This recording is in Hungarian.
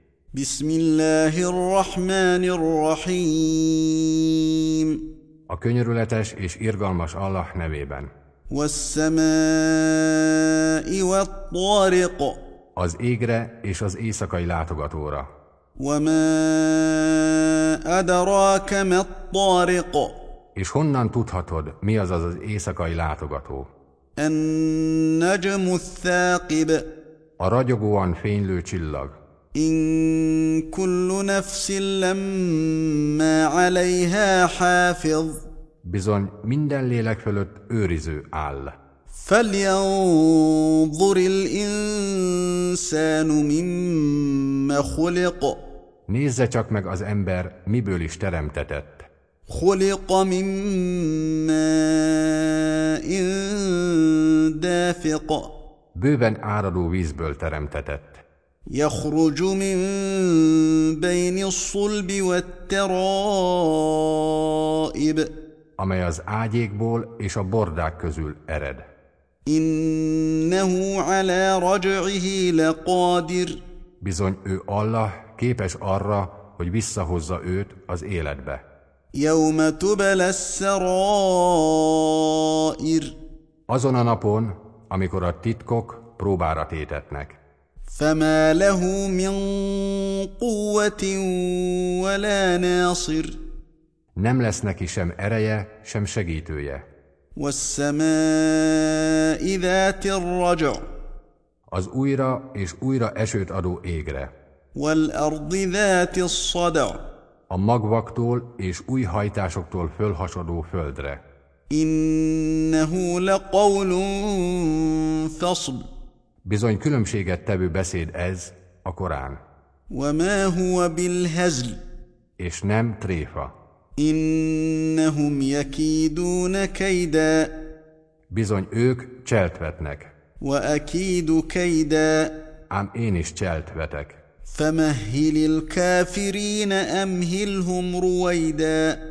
بسم الله الرحمن الرحيم A könyörületes és irgalmas Allah nevében. والسماء والطارق Az égre és az éjszakai látogatóra. وما أدراك ما الطارق És honnan tudhatod, mi az az, az éjszakai látogató? النجم الثاقب A ragyogóan fénylő csillag. إن كل نفس لما عليها حافظ Bizony minden lélek fölött őriző áll. فلينظر الإنسان مما خلق Nézze csak meg az ember, miből is teremtetett. خلق من ماء دافق Bőven áradó vízből teremtetett. يخرج من بين الصلب والترائب amely az ágyékból és a bordák közül ered. إنه على رجعه لقادر Bizony ő Allah képes arra, hogy visszahozza őt az életbe. يوم تبلى السرائر Azon a napon, amikor a titkok próbára tétetnek, فما له من قوة ولا ناصر nem lesz neki sem ereje, sem segítője. والسماء ذات الرجع Az újra és újra esőt adó égre, والأرض ذات الصدع a magvaktól és új hajtásoktól fölhasadó földre. إنه لقول فصل Bizony különbséget tevő beszéd ez a Korán, وما هو بالهزل és nem tréfa. إنهم يكيدون كيدا Bizony ők cselt vetnek, وأكيد كيدا ám én is cselt vetek. فمهل الكافرين أمهلهم رويدا